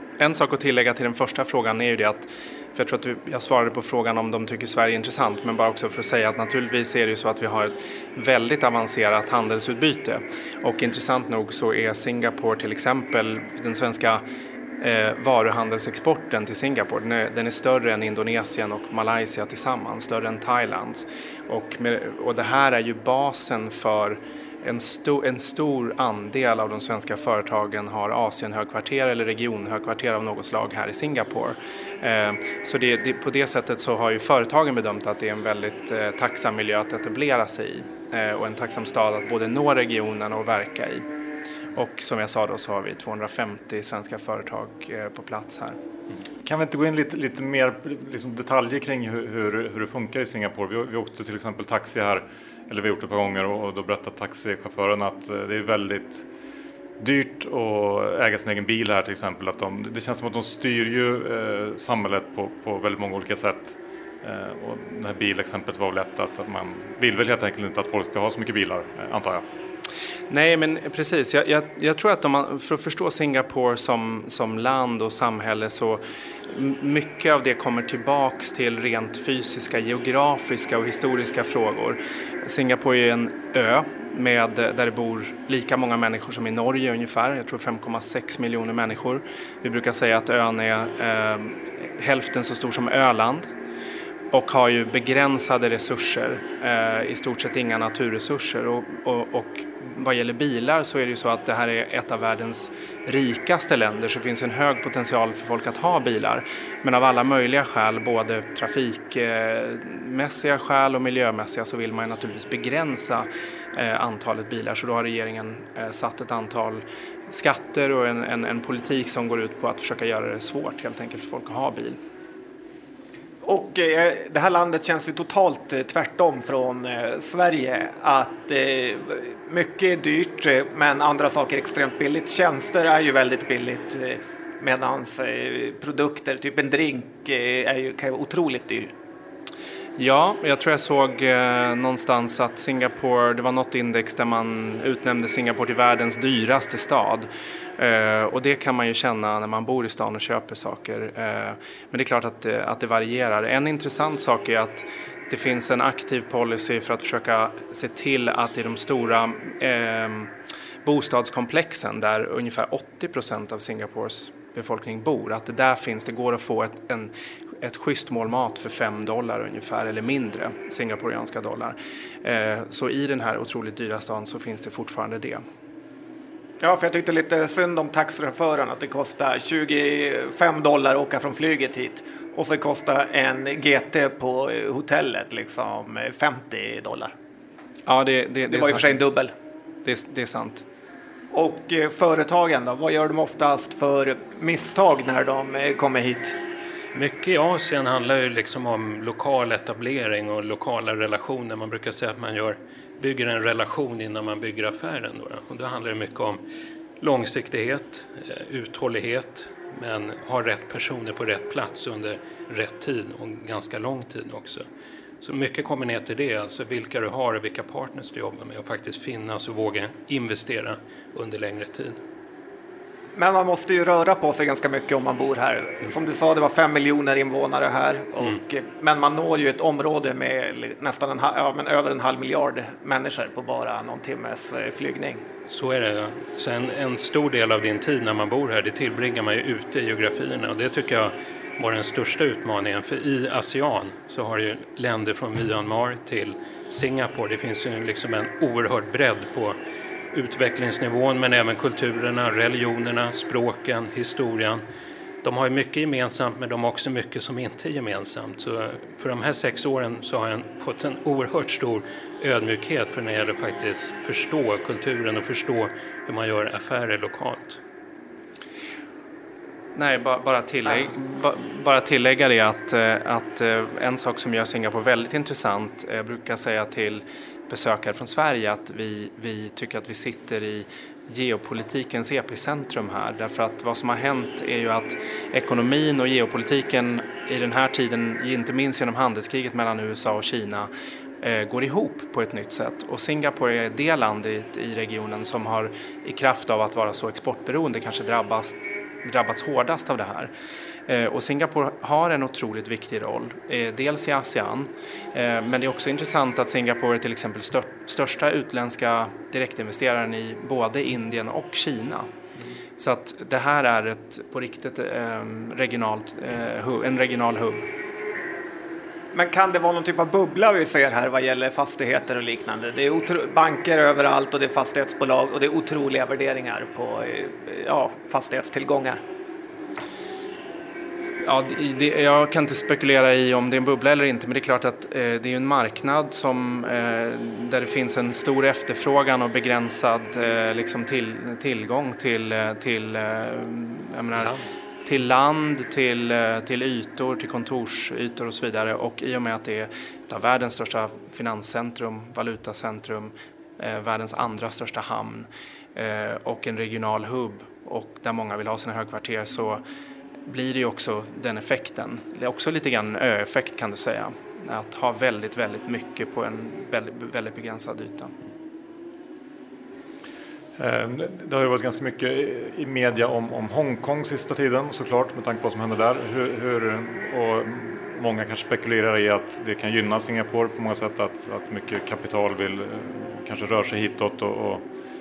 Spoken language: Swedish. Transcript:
En sak att tillägga till den första frågan är ju det att för jag tror att jag svarade på frågan om de tycker Sverige är intressant, men bara också för att säga att naturligtvis är det ju så att vi har ett väldigt avancerat handelsutbyte. Och intressant nog så är Singapore till exempel den svenska eh, varuhandelsexporten till Singapore. Den är, den är, större än Indonesien och Malaysia tillsammans, större än Thailands. Och, med, och det här är ju basen för en, sto, en stor andel av de svenska företagen har Asienhögkvarter eller regionhögkvarter av något slag här i Singapore. Eh, så det, det, på det sättet så har ju företagen bedömt att det är en väldigt eh, tacksam miljö att etablera sig i eh, och en tacksam stad att både nå regionen och verka i. Och som jag sa då så har vi 250 svenska företag eh, på plats här. Mm. Kan vi inte gå in lite, lite mer liksom detaljer kring hur, hur, hur, det funkar i Singapore? Vi, vi åkte till exempel taxi här, eller vi har gjort det ett par gånger och då berättade taxichauffören att eh, det är väldigt dyrt att äga sin egen bil här till exempel. Att de, det känns som att de styr ju eh, samhället på, på väldigt många olika sätt. Eh, och det här bilexemplet var väl ett att man vill väl helt enkelt inte att folk ska ha så mycket bilar, eh, antar jag. Nej, men precis. Jag, jag, jag, tror att man, för att förstå Singapore som, som land och samhälle så mycket av det kommer tillbaks till rent fysiska, geografiska och historiska frågor. Singapore är en ö med, där det bor lika många människor som i Norge ungefär, jag tror 5,6 miljoner människor. Vi brukar säga att ön är eh, hälften så stor som Öland och har ju begränsade resurser, eh, i stort sett inga naturresurser. Och, och, och, vad gäller bilar så är det ju så att det här är ett av världens rikaste länder så det finns en hög potential för folk att ha bilar. Men av alla möjliga skäl, både trafikmässiga skäl och miljömässiga, så vill man ju naturligtvis begränsa eh, antalet bilar. Så då har regeringen eh, satt ett antal skatter och en, en, en politik som går ut på att försöka göra det svårt helt enkelt för folk att ha bil. Och eh, det här landet känns ju totalt eh, tvärtom från eh, Sverige. Att eh, mycket är dyrt eh, men andra saker är extremt billigt. Tjänster är ju väldigt billigt eh, medan produkter, typ en drink, är ju, kan ju vara otroligt dyr. Ja, jag tror jag såg någonstans att Singapore, det var något index där man utnämnde Singapore till världens dyraste stad. Eh, och det kan man ju känna när man bor i stan och köper saker. Eh, men det är klart att, eh, att det varierar. En intressant sak är att det finns en aktiv policy för att försöka se till att i de stora eh, bostadskomplexen där ungefär 80 procent av Singapores befolkning bor, att det där finns, det går att få ett, en, ett schysst mål mat för 5 dollar ungefär, eller mindre, singaporianska dollar. Eh, så i den här otroligt dyra stan så finns det fortfarande det. Ja, för jag tyckte lite synd om taxichauffören att det kostar 25 dollar att åka från flyget hit och så kostar en GT på hotellet liksom 50 dollar. Ja, det, det, det, Det var i och för sig en dubbel. det, det är sant. Och eh, företagen då, vad gör de oftast för misstag när de eh, kommer hit? Mycket i Asien handlar ju liksom om lokal etablering och lokala relationer. Man brukar säga att man gör, bygger en relation innan man bygger affären. Då. Och då handlar det mycket om långsiktighet, eh, uthållighet, men ha rätt personer på rätt plats under rätt tid och ganska lång tid också. Så mycket kommer ner till det, alltså vilka du har och vilka partners du jobbar med och faktiskt finnas och våga investera under längre tid. Men man måste ju röra på sig ganska mycket om man bor här. Som du sa, det var fem miljoner invånare här. Och, eh, Men man når ju ett område med nästan en, ja, men över en halv miljard människor på bara någon timmes eh, flygning. Så är det. Sen en stor del av din tid när man bor här, det tillbringar man ju ute i geografierna och det tycker jag var den största utmaningen. För i ASEAN så har ju länder från Myanmar till Singapore, det finns ju liksom en oerhörd bredd på utvecklingsnivån men även kulturerna, religionerna, språken, historien. De har mycket gemensamt men de har också mycket som inte är gemensamt. Så för de här sex åren så har jag fått en oerhört stor ödmjukhet för när det gäller att faktiskt förstå kulturen och förstå hur man gör affärer lokalt. Nej, ba, bara, tillägg, ba, bara tillägga det att, eh, att eh, en sak som gör Singapore väldigt intressant, eh, jag brukar säga till besökare från Sverige att vi, vi tycker att vi sitter i geopolitikens epicentrum här därför att vad som har hänt är ju att ekonomin och geopolitiken i den här tiden, inte minst genom handelskriget mellan USA och Kina, eh, går ihop på ett nytt sätt. Och Singapore är det land i, i regionen som har i kraft av att vara så exportberoende kanske drabbas, drabbats hårdast av det här. Eh, och Singapore har en otroligt viktig roll, eh, dels i ASEAN, eh, men det är också intressant att Singapore är till exempel största utländska direktinvesteraren i både Indien och Kina. Så att det här är ett, på riktigt ehm, regionalt, en regional hubb. Men kan det vara någon typ av bubbla vi ser här vad gäller fastigheter och liknande? Det är otro- banker överallt och det är fastighetsbolag och det är otroliga värderingar på ja, fastighetstillgångar. Ja, det, jag kan inte spekulera i om det är en bubbla eller inte, men det är klart att eh, det är en marknad som, eh, där det finns en stor efterfrågan och begränsad eh, liksom till, tillgång till, eh, till, eh, menar, Land. till land, till, eh, till ytor, till kontorsytor och så vidare. Och i och med att det är ett av världens största finanscentrum, valutacentrum, världens andra största hamn och en regional hubb och där många vill ha sina högkvarter så blir det ju också den effekten. Det är också lite grann en ö-effekt kan du säga. Att ha väldigt, väldigt mycket på en väldigt, väldigt begränsad yta. Ehm, det har ju varit ganska mycket i media om, om Hongkong sista tiden såklart med tanke på vad som händer där. Hur, hur, och många kanske spekulerar i att det kan gynna Singapore på många sätt att, att mycket kapital vill eh, kanske röra sig hitåt. Och, och,